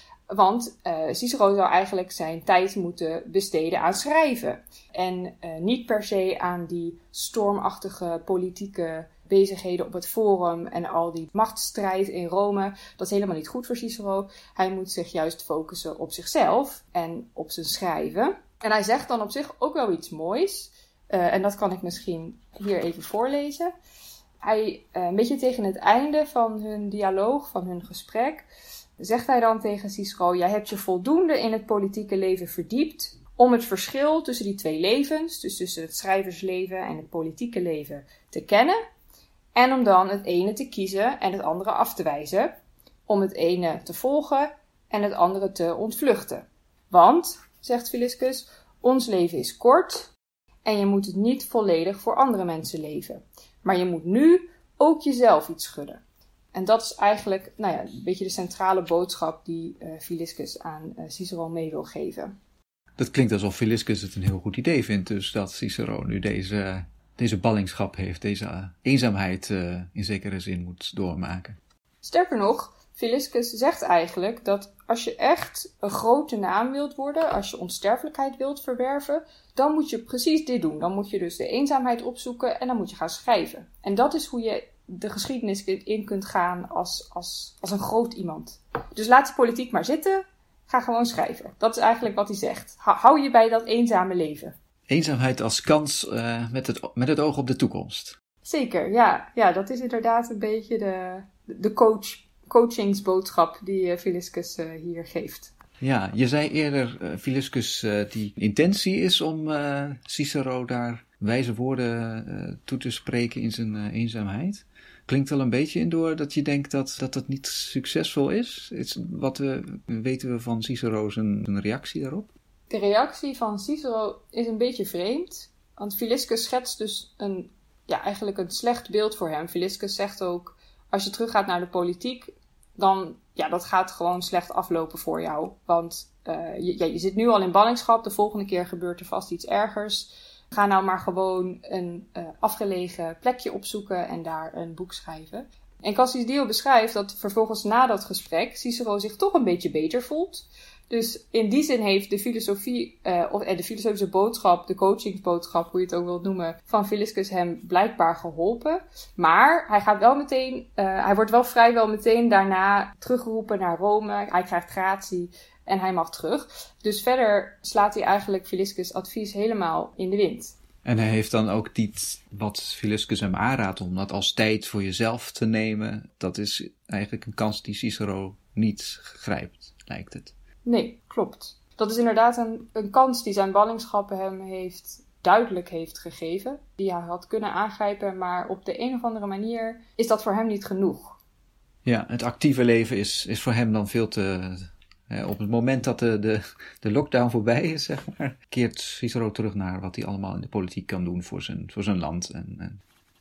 Want uh, Cicero zou eigenlijk zijn tijd moeten besteden aan schrijven. En niet per se aan die stormachtige politieke bezigheden op het forum en al die machtsstrijd in Rome. Dat is helemaal niet goed voor Cicero. Hij moet zich juist focussen op zichzelf en op zijn schrijven. En hij zegt dan op zich ook wel iets moois. Uh, en dat kan ik misschien hier even voorlezen. Hij, een beetje tegen het einde van hun dialoog, van hun gesprek zegt hij dan tegen Cicero: Jij hebt je voldoende in het politieke leven verdiept om het verschil tussen die twee levens, dus tussen het schrijversleven en het politieke leven, te kennen. En om dan het ene te kiezen en het andere af te wijzen. Om het ene te volgen en het andere te ontvluchten. Want, zegt Philiscus, ons leven is kort en je moet het niet volledig voor andere mensen leven. Maar je moet nu ook jezelf iets schudden. En dat is eigenlijk nou ja, een beetje de centrale boodschap die uh, Philiscus aan uh, Cicero mee wil geven. Dat klinkt alsof Philiscus het een heel goed idee vindt, dus dat Cicero nu deze, deze ballingschap heeft, deze eenzaamheid uh, in zekere zin moet doormaken. Sterker nog, Philiscus zegt eigenlijk dat als je echt een grote naam wilt worden, als je onsterfelijkheid wilt verwerven, dan moet je precies dit doen. Dan moet je dus de eenzaamheid opzoeken en dan moet je gaan schrijven. En dat is hoe je de geschiedenis in kunt gaan als, als, als een groot iemand. Dus laat die politiek maar zitten. Ga gewoon schrijven. Dat is eigenlijk wat hij zegt. Hou je bij dat eenzame leven. Eenzaamheid als kans uh, met, het, met het oog op de toekomst. Zeker, ja. Ja, dat is inderdaad een beetje de, de coach, coachingsboodschap die Filiscus uh, hier geeft. Ja, je zei eerder, uh, Filiscus, die intentie is om Cicero daar wijze woorden toe te spreken in zijn eenzaamheid. Klinkt wel een beetje in door dat je denkt dat dat, dat niet succesvol is. is wat weten we van Cicero zijn reactie daarop? De reactie van Cicero is een beetje vreemd. Want Filiscus schetst dus een, ja, eigenlijk een slecht beeld voor hem. Filiscus zegt ook, als je teruggaat naar de politiek, dan ja, dat gaat gewoon slecht aflopen voor jou. Want uh, je, zit nu al in ballingschap, de volgende keer gebeurt er vast iets ergers. Ga nou maar gewoon een uh, afgelegen plekje opzoeken en daar een boek schrijven. En Cassius Dio beschrijft dat vervolgens na dat gesprek Cicero zich toch een beetje beter voelt. Dus in die zin heeft de filosofie, uh, of de filosofische boodschap, de coachingsboodschap, hoe je het ook wilt noemen, van Filiscus hem blijkbaar geholpen. Maar hij gaat wel meteen, uh, hij wordt wel vrijwel meteen daarna teruggeroepen naar Rome. Hij krijgt gratie en hij mag terug. Dus verder slaat hij eigenlijk Filiscus advies helemaal in de wind. En hij heeft dan ook niet wat Filiscus hem aanraadt om dat als tijd voor jezelf te nemen. Dat is eigenlijk een kans die Cicero niet grijpt, lijkt het. Nee, klopt. Dat is inderdaad een, een kans die zijn ballingschappen hem heeft duidelijk heeft gegeven. Die hij had kunnen aangrijpen, maar op de een of andere manier is dat voor hem niet genoeg. Ja, het actieve leven is, is voor hem dan veel te. op het moment dat de, de, de lockdown voorbij is, zeg maar, keert Cicero terug naar wat hij allemaal in de politiek kan doen voor zijn, voor zijn land. En, en